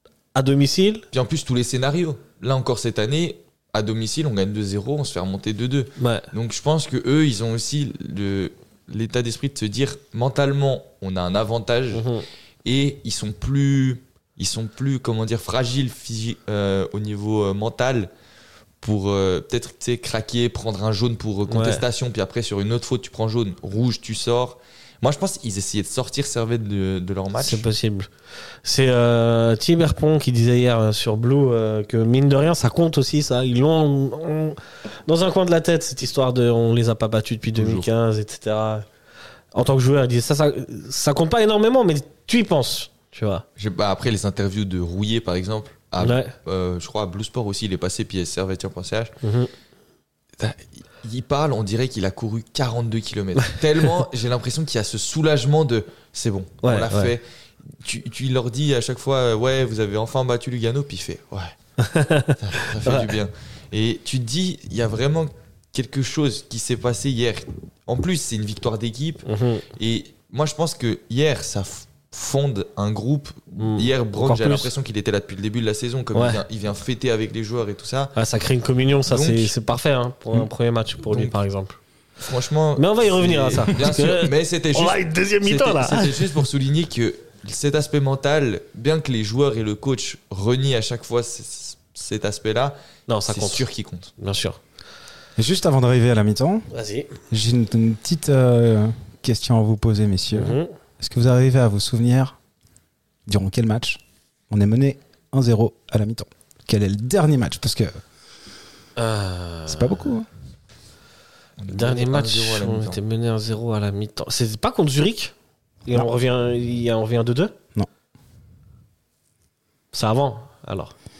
à domicile. Puis en plus, tous les scénarios. Là encore cette année, à domicile, on gagne 2-0, on se fait remonter 2-2. Ouais. Donc je pense que eux, ils ont aussi le- l'état d'esprit de se dire mentalement, on a un avantage. Mhm. et ils sont plus ils sont plus comment dire fragiles physi- euh, au niveau euh, mental pour euh, peut-être tu sais, craquer prendre un jaune pour euh, contestation puis après sur une autre faute tu prends jaune rouge tu sors moi je pense qu'ils essayaient de sortir Servette de, de leur match C'est possible. C'est euh, Thierry Berpon qui disait hier euh, sur Blue euh, que mine de rien, ça compte aussi, ça. Ils l'ont on- dans un coin de la tête, cette histoire de on les a pas battus depuis Toujours. 2015, etc. En tant que joueur, il disait ça, ça, ça compte pas énormément, mais tu y penses, tu vois. Je- bah, après les interviews de Rouillé par exemple à- Ouais. euh, je crois à Blue Sport aussi il est passé puis à servetien.ch Mhm. Putain, il- il parle on dirait qu'il a couru 42 km tellement j'ai l'impression qu'il y a ce soulagement de c'est bon on Ouais, l'a ouais. fait tu, tu leur dis à chaque fois euh, ouais vous avez enfin battu Lugano puis il fait ouais ça, ça fait Ouais. du bien et tu te dis il y a vraiment quelque chose qui s'est passé hier en plus c'est une victoire d'équipe Mhm. et moi, je pense que hier, ça f- fonde un groupe. Mm. Hier, Brown, Encore j'ai plus. l'impression qu'il était là depuis le début de la saison. Comme Ouais. il, vient, il vient fêter avec les joueurs et tout ça. Ah, ça crée une communion, ça Donc- Mhm. c'est c'est parfait hein, pour un Mm. premier match pour lui Donc, par exemple. Franchement. Mais on va y c'est- revenir à ça. Bien parce que sûr. Mais c'était on juste. a une deuxième mi-temps C'était là. c'était juste pour souligner que cet aspect mental, bien que les joueurs et le coach renient à chaque fois c- c- cet aspect-là, Non, ça c'est compte. sûr qu'il compte. Bien sûr. Et juste avant d'arriver à la mi-temps, Vas-y. j'ai une, une petite euh, question à vous poser, messieurs. Mhm. Est-ce que vous arrivez à vous souvenir durant quel match on est mené 1-0 à la mi-temps Quel est le dernier match Parce que Euh, c'est pas beaucoup. hein. On est Dernier mené match, 1-0 à la on mi-temps. était mené 1-0 à la mi-temps. C'est pas contre Zurich Et Non. on revient, et on revient 2-2 Non. C'est avant, alors.